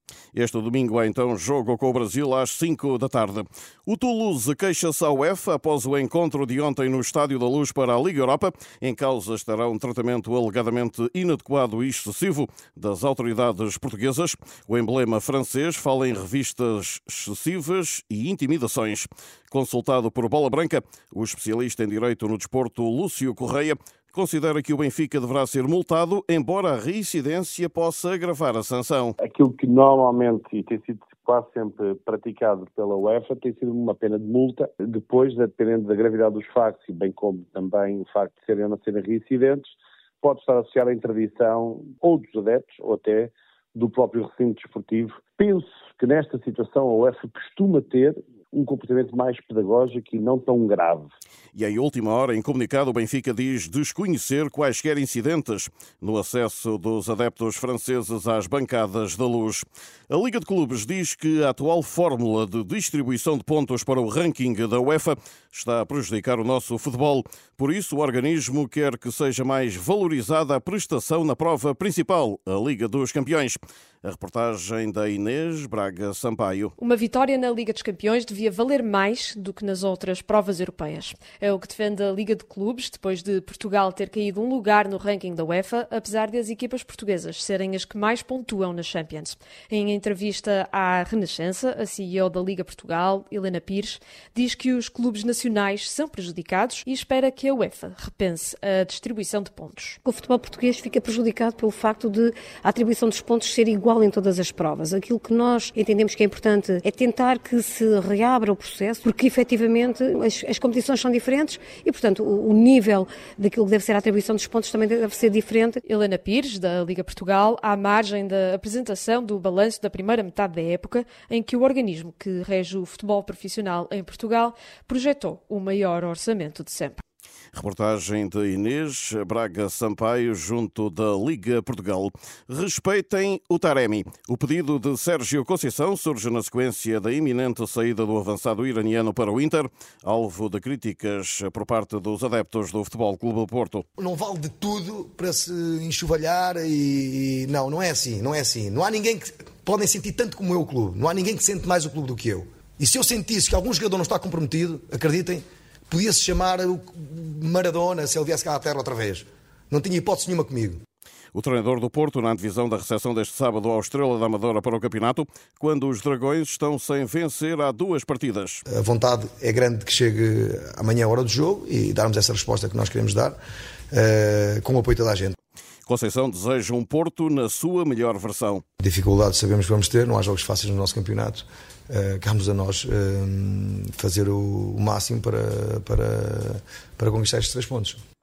Este domingo é então jogo com o Brasil às 5 da tarde. O Toulouse queixa-se ao UEFA após o encontro de ontem no Estádio da Luz para a Liga Europa. Em causa estará um tratamento alegadamente inadequado e excessivo das autoridades portuguesas. O emblema francês fala em revistas excessivas e intimidações. Consultado por Bola Branca, o especialista em direito no desporto Lúcio Correia considera que o Benfica deverá ser multado, embora a reincidência possa agravar a sanção. Aquilo que normalmente, tem sido quase sempre praticado pela UEFA, tem sido uma pena de multa, depois, dependendo da gravidade dos factos, e bem como também o facto de serem ou não serem reincidentes, pode estar associada à interdição ou dos adeptos, ou até do próprio recinto desportivo. Penso que nesta situação a UEFA costuma ter, um comportamento mais pedagógico e não tão grave. E em última hora, em comunicado, o Benfica diz desconhecer quaisquer incidentes no acesso dos adeptos franceses às bancadas da luz. A Liga de Clubes diz que a atual fórmula de distribuição de pontos para o ranking da UEFA está a prejudicar o nosso futebol. Por isso, o organismo quer que seja mais valorizada a prestação na prova principal, a Liga dos Campeões. A reportagem da Inês Braga Sampaio. Uma vitória na Liga dos Campeões devia valer mais do que nas outras provas europeias. É o que defende a Liga de Clubes, depois de Portugal ter caído um lugar no ranking da UEFA, apesar de as equipas portuguesas serem as que mais pontuam nas Champions. Em entrevista à Renascença, a CEO da Liga Portugal, Helena Pires, diz que os clubes nacionais são prejudicados e espera que a UEFA repense a distribuição de pontos. O futebol português fica prejudicado pelo facto de a atribuição dos pontos ser igual igual em todas as provas. Aquilo que nós entendemos que é importante é tentar que se reabra o processo, porque efetivamente as, as competições são diferentes e, portanto, o, o, nível daquilo que deve ser a atribuição dos pontos também deve ser diferente. Helena Pires, da Liga Portugal, à margem da apresentação do balanço da primeira metade da época, em que o organismo que rege o futebol profissional em Portugal projetou o maior orçamento de sempre. Reportagem de Inês Braga Sampaio, junto da Liga Portugal. Respeitem o Taremi. O pedido de Sérgio Conceição surge na sequência da iminente saída do avançado iraniano para o Inter, alvo de críticas por parte dos adeptos do Futebol Clube do Porto. Não vale de tudo para se enxovalhar e. Não, não é assim, não é assim. Não há ninguém que. Podem sentir tanto como eu o clube. Não há ninguém que sente mais o clube do que eu. E se eu sentisse que algum jogador não está comprometido, acreditem, Podia-se chamar o Maradona se ele viesse cá à Terra outra vez. Não tinha hipótese nenhuma comigo. O treinador do Porto na divisão da recepção deste sábado ao Estrela da Amadora para o campeonato, quando os Dragões estão sem vencer há duas partidas. A vontade é grande que chegue amanhã a hora do jogo e darmos essa resposta que nós queremos dar, uh, com o apoio de toda a gente. Conceição deseja um Porto na sua melhor versão. Dificuldades sabemos que vamos ter, não há jogos fáceis no nosso campeonato. Uh, Cabemos a nós uh, fazer o, o, máximo para, para, para conquistar estes três pontos.